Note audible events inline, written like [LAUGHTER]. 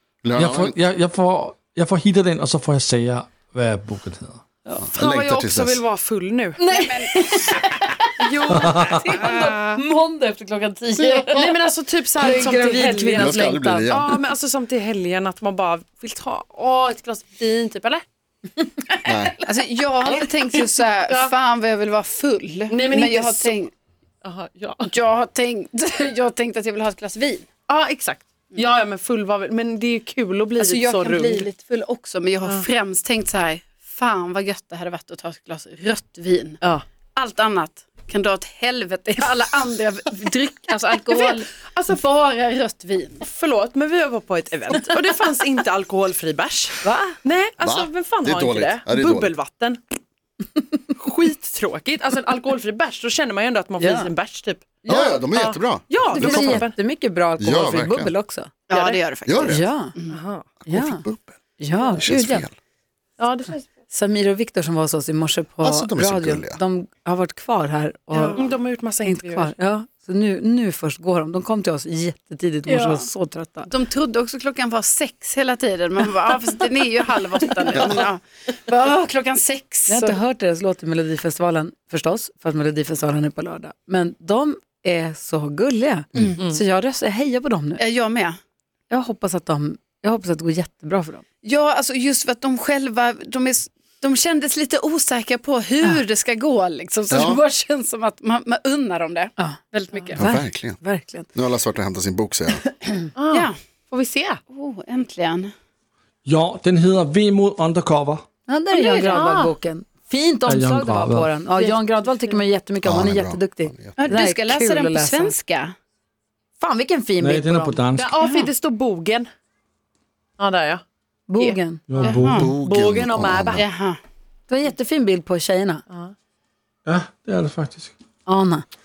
du ha Jeg en får, annan? jeg, jeg, får, jeg får hitter den, og så får jeg sager, hvad boken hedder. Fan vad längtar jag tills också dess. vill vara full nu. Nej, men... jo, Måndag efter klockan tio. nej men alltså typ så här är som gravid till helgen. kvinna. Jag ska aldrig bli det igen. Ja men alltså som till helgen att man bara vill ta åh, ett glas vin typ eller? Nej. Alltså, jag har inte tänkt så, så [LAUGHS] här, fan vad jag vill vara full. men inte jag, har så. tänkt, Jaha, ja. jag, har tänkt, [LAUGHS] jag har tänkt att jag vill ha ett glas vin. Ja exakt. Ja, ja men full var väl, men det är kul att bli Alltså, lite jag så kan rund. bli lite full också, men jag har främst tänkt så här, fan vad gött det hade varit att ta ett glas rött vin. Ja. Allt annat kan dra åt helvete. Alla andra dryck, alltså alkohol, Alltså bara rött vin. förlåt men vi var på ett event och det fanns inte alkoholfri bärs. Va? Nej alltså Va? vem fan Det är har inte dåligt. det? Ja, det är dåligt. Bubbelvatten. [LAUGHS] Skittråkigt. Alltså en alkoholfri bärs då känner man ju ändå att man får i Ja. sig en bärs typ. Ja, ja, de är jättebra. Ja, Det det finns är toppen. jättemycket bra Ja, alkoholfri verkligen. bubbel också. Ja, det gör det faktiskt. Gör det? Ja, Jaha. ja, Bubbel. ja. Det känns gud, ja. fel. Ja, det känns... Samir och Viktor som var hos oss i morse på Alltså, de är så radion, gulliga. de har varit kvar här och Mm, De har gjort massa hängt intervjuer. kvar. Ja, Så nu, nu först går de. De kom till oss jättetidigt och Ja. ja. var så trötta. De trodde också klockan var sex hela tiden. Man bara, ah, fast den är ju halv åtta nu. Ja. Bara, "Ah, klockan sex. Jag har inte Så- hört deras låt i Melodifestivalen förstås, för att Melodifestivalen är på lördag. Men de är så gulliga. Mm. Så jag, röstar, jag hejar på dem nu. Ja, Jag med. Jag hoppas att, de, jag hoppas att det går jättebra för dem. Ja, alltså just för att de själva, de, är, s- de kändes lite osäkra på hur det ska gå. Liksom. Så Ja. det bara känns som att man, man unnar dem det Ja. väldigt mycket. Ja, verkligen. Verkligen. Nu har Lasse varit och hämtat sin bok säger jag. Ja, Får vi se? Oh, äntligen. Ja, den hedder Vemod Undercover. Ja, där är Ah. Jan Gradvall-boken. Fint Jan omslag det var på Gradvall. den. Ja, Jan Gradvall tycker man ju jättemycket om, Ja, han är han är bra. jätteduktig. Han är Det Ja, där du är ska kul läsa att den på läsa. svenska. Fan vilken fin Nej, bild den på är på dem. dansk. Ja, ja. för det står bogen. Ja, där ja. [LAUGHS] Bogen. Ja, Bogen. Bogen om Abba. Jaha. Det var en jättefin bild på tjejerna. ja, det er det faktisk. Ana.